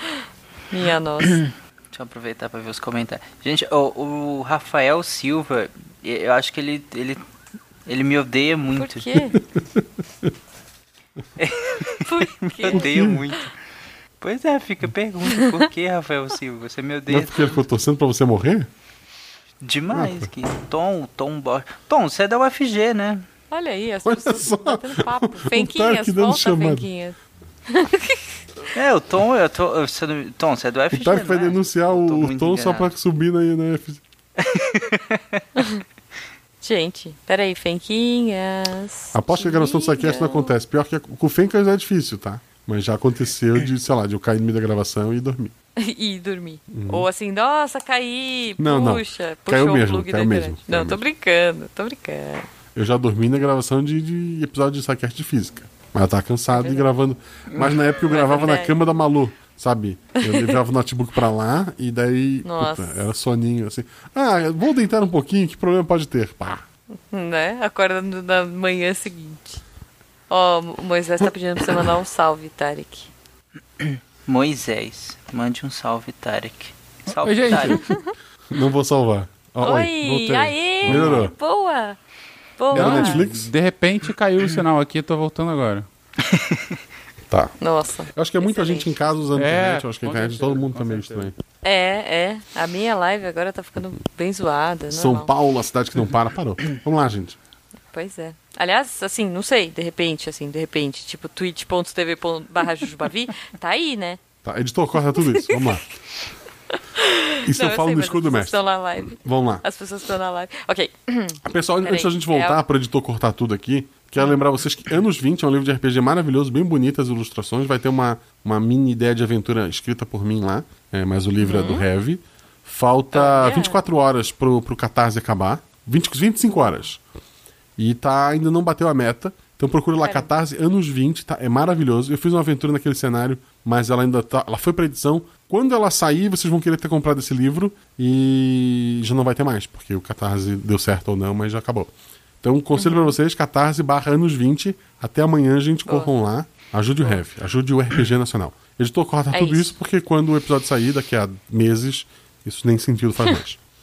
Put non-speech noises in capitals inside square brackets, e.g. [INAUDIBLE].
Minha nossa. Deixa eu aproveitar pra ver os comentários. Gente, o, o Rafael Silva, eu acho que ele, ele, ele me odeia muito. Por [LAUGHS] quê? me odeia muito. Pois é, fica a pergunta. Por que, Rafael Silva? Você me Não é odeia porque ele ficou torcendo pra você morrer? demais. Que Tom, Tom Borges. Tom, você é da UFG, né? Olha aí, as Olha pessoas só. batendo [LAUGHS] papo. O Fenquinhas, Tark dando volta, chamada. Fenquinhas. É, o Tom, eu tô. eu- se eu não- Tom, você é do O UFG, Tark vai né? denunciar o, o muito Tom só pra enganado. subir na, na Gente, peraí, Fenquinhas. Aposto que a gravação do Psycast não acontece. Pior que com o Fencas é difícil, tá? Mas já aconteceu de, sei lá, de eu cair no meio da gravação e dormir. [LAUGHS] e dormir. Uhum. Ou assim, nossa, caí, Não, não. puxa, puxou Caiu o mesmo, plug da caiu internet. mesmo, não, caiu tô brincando, tô brincando. Eu já dormi na gravação de, de episódio de Psycast de física. Mas eu tava cansado e gravando. Mas na época eu Mas gravava na é verdade. cama da Malu. Sabe? Eu levava o notebook pra lá e daí. Nossa. era soninho assim. Ah, vou deitar um pouquinho, que problema pode ter? Pá. Né? Acordando na manhã seguinte. Ó, o Moisés tá pedindo pra você mandar um salve, Tarek. Moisés, mande um salve, Tarek. Salve, Oi, gente. Tarek. Não vou salvar. Ó, Oi! Aê! Melhorou. Boa! Boa! Ah. De repente caiu o sinal aqui, tô voltando agora. tá. Nossa. Eu acho que é muita gente em casa usando É, internet. Eu acho que a com internet de todo mundo tá meio estranho. É, é. A minha live agora tá ficando bem zoada. São normal. Paulo, a cidade que não para, parou. Vamos lá, gente. Pois é. Aliás, assim, não sei, de repente, assim, de repente, tipo, twitch.tv barra [LAUGHS] Jujubavi, tá aí, né? Tá, editor, corta tudo isso. [LAUGHS] Vamos lá. Isso Não, eu falo sei, no mas escudo, as pessoas mestre. Estão na live. Vamos lá. As pessoas estão na live. Ok. Pessoal, Peraí, antes da gente é voltar a- para o editor cortar tudo aqui, quero lembrar vocês que Anos 20 é um livro de RPG maravilhoso, bem bonito as ilustrações. Vai ter uma, uma mini ideia de aventura escrita por mim lá, é, mas o livro é do Heavy. Falta 24 horas pro, pro Catarse acabar. 20, 25 horas. E tá, ainda não bateu a meta. Então procura lá, Catarse, anos 20, tá? É maravilhoso. Eu fiz uma aventura naquele cenário, mas ela ainda tá. Ela foi pra edição. Quando ela sair, vocês vão querer ter comprado esse livro e já não vai ter mais, porque o Catarse deu certo ou não, mas já acabou. Então, um conselho Uhum. pra vocês, Catarse barra anos 20. Até amanhã, gente, corram lá. Ajude o Rev, ajude o RPG Nacional. Editor, corta É tudo isso. isso, porque quando o episódio sair, daqui a meses, isso nem sentido faz [LAUGHS] mais.